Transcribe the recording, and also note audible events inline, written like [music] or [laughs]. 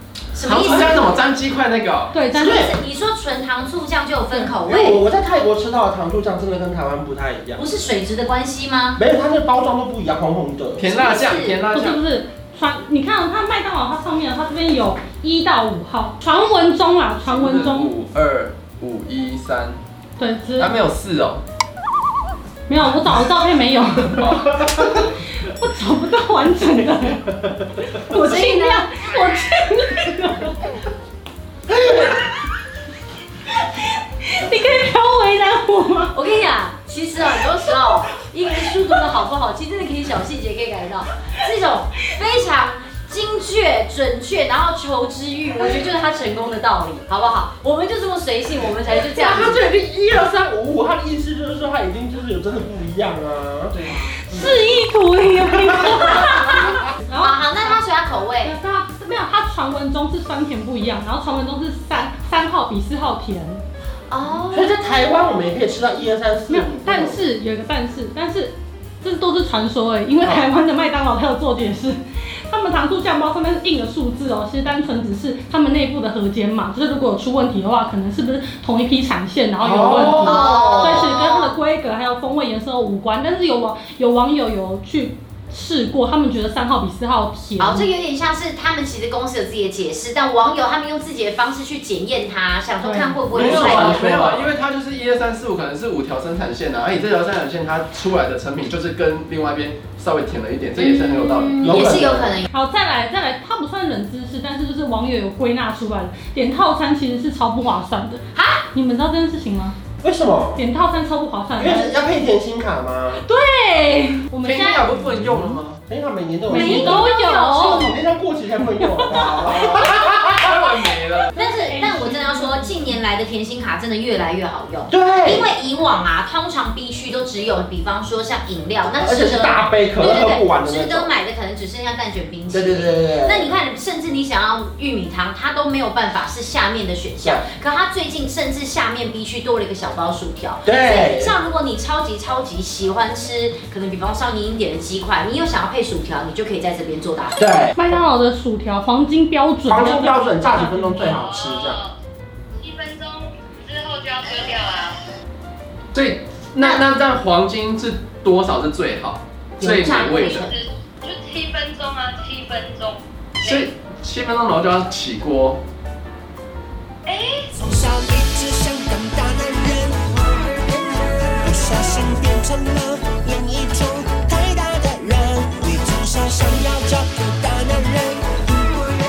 什么糖意醋思？酱怎么沾鸡块那个哦？对，但什是么意思？你说纯糖醋酱就有分口因为我味，我在泰国吃到的糖醋酱真的跟台湾不太一样，不是水质的关系吗？没有，它那个包装都不一样，红红的。甜辣酱什么，意思甜辣不是酱。不是传，你看哦它麦当劳它上面它这边有一到五号，传闻中啦，传闻中，五二五一三，对，只还没有四哦。没有，我找的照片没有， [laughs] 我找不到完整的，我尽量，我尽量。你可以不要为难我吗？我跟你讲，其实很多时候，一个书读的好不好，其实真的可以小细节可以感觉到，这种非常精确、准确，然后求知欲，我觉得就是他成功的道理，好不好？我们就这么随性，我们才就 [laughs] 这样那它子。这里是一二三五五，它的意思就是说它已经就是有真的不一样啊。对，示意图你有没有？然好后。好，那他随他口味，它没有，它传闻中是酸甜不一样，然后传闻中是三三号比四号甜，哦，所以在台湾我们也可以吃到一二三四没五有。，但是有一个但是，但是这都是传说哎、因为台湾的麦当劳它有做解释，他们糖醋酱包上面是印的数字哦、其实单纯只是他们内部的核监嘛，就是如果有出问题的话，可能是不是同一批产线然后有问题，哦所以其实跟它的规格还有风味颜色无关，但是有网有网友有去试过，他们觉得三号比四号甜，好，这有点像是他们其实公司有自己的解释，但网友他们用自己的方式去检验它，想说看会不会没不有太一啊样，。没有啊，因为它就是一二三四五，可能是五条生产线啊。而你这条生产线它出来的成品就是跟另外一边稍微甜了一点，这也是很有道理。嗯也是有可能。好，再来再来，它不算冷知识，但是就是网友有归纳出来的，点套餐其实是超不划算的。哈，你们知道这件事情吗？为什么？点套餐超不划算因为的。要配甜心卡吗？对，我们甜现心在卡不不能用了 [laughs] 吗？甜心卡每年都有，每年年都都有有。你那张过期才会用啊好不好。哎当然没了。但是，但我真的要说，近年来的甜心卡真的越来越好用。对因为以往啊，通常必须都只有，比方说像饮料，那而且值是得大杯，可对乐对喝不完的对，值那得种。买的可能只剩下蛋卷冰淇对淋。对对对对。那你看，甚至你想要玉米汤，它都没有办法是下面的选项。可它最近甚至下面必须多了一个小包薯条。对所以像如果你超级超级喜欢吃，可能比方少年一点的鸡块，你又想要配薯条，你就可以在这边做搭配。对，麦当劳的薯条黄金标准，黄金标准炸几分钟最好吃，这样。一分钟之后就要喝掉啊。所以那那这样黄金是多少是最好最美味的？就是就七分钟啊，七分钟。所以七分钟然后就要起锅，从小立志想当大男人，不小心变成了另一种太大的人。你从小想要找个大男人，